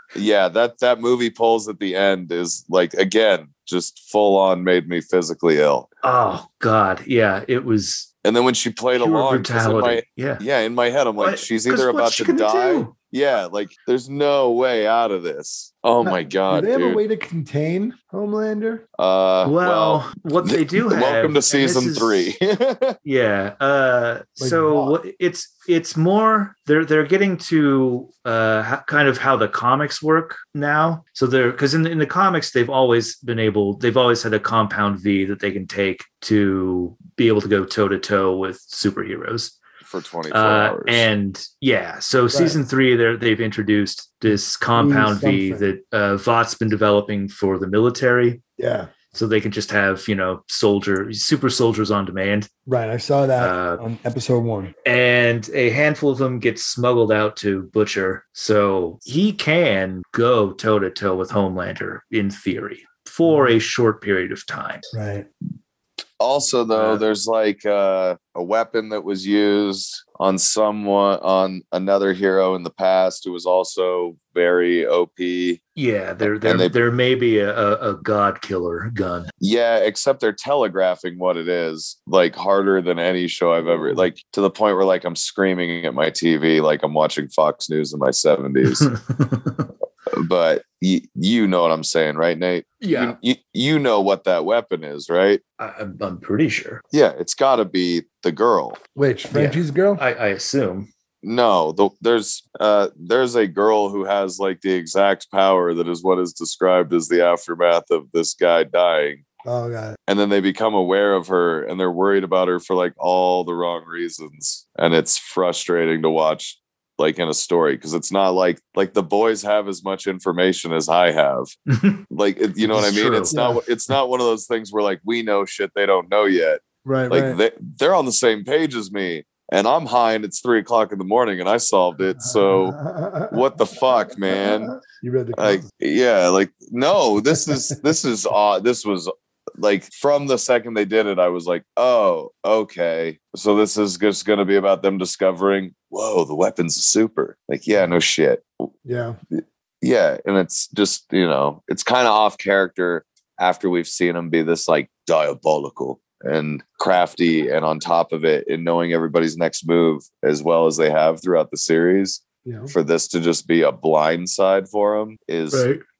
yeah, that that movie pulls at the end is like again just full on made me physically ill. oh god yeah it was And then when she played pure along, 'cause in my, brutality yeah yeah, in my head I'm like, What- she's 'cause either what's about she to gonna die. do? Yeah, like there's no way out of this. Oh my Do god, they have a dude. way to contain Homelander? uh, well, what they do have Welcome and to this season is- three. yeah uh Like so what? wh- it's it's more they're they're getting to uh ho- kind of how the comics work now so they're because in, the- in the comics they've always been able they've always had a compound v that they can take to be able to go toe to toe with superheroes for 24 uh, hours. and yeah so season three they're, they've introduced this compound v something. that uh, vought's been developing for the military Yeah. so they can just have you know soldier super soldiers on demand Right. I saw that uh, on episode one. and a handful of them get smuggled out to Butcher. So he can go toe to toe with Homelander in theory for a short period of time. Right. also though Uh, there's like uh, a weapon that was used on someone on another hero in the past who was also very op Yeah, there, there, And they- there may be a, a, a god killer gun. yeah except they're telegraphing what it is like harder than any show i've ever like to the point where like i'm screaming at my tv like i'm watching fox news in my 70s but y- you know what i'm saying right nate yeah, you, you, you know what that weapon is right I, I'm- I'm pretty sure. yeah it's got to be the girl Which Frenchie's girl? I, I assume. no the, there's uh there's a girl who has like the exact power that is what is described as the aftermath of this guy dying Oh god. and then they become aware of her and they're worried about her for like all the wrong reasons and it's frustrating to watch like in a story because it's not like like the boys have as much information as i have like it- you know what i It's mean true. it's not it's not one of those things where like we know shit they don't know yet Right. like right. they, they're on the same page as me and i'm high and it's three o'clock in the morning and i solved it Ah. so what the fuck man You read the like comic. yeah like no this is this is odd this was like from the second they did it i was like oh okay so this is just going to be about them discovering whoa the weapon's a super like yeah no shit yeah. yeah and it's just you know it's kind of off character after we've seen him be this like diabolical and crafty and on top of it and knowing everybody's next move as well as they have throughout the series Yeah. for this to just be a blind side for him is Right.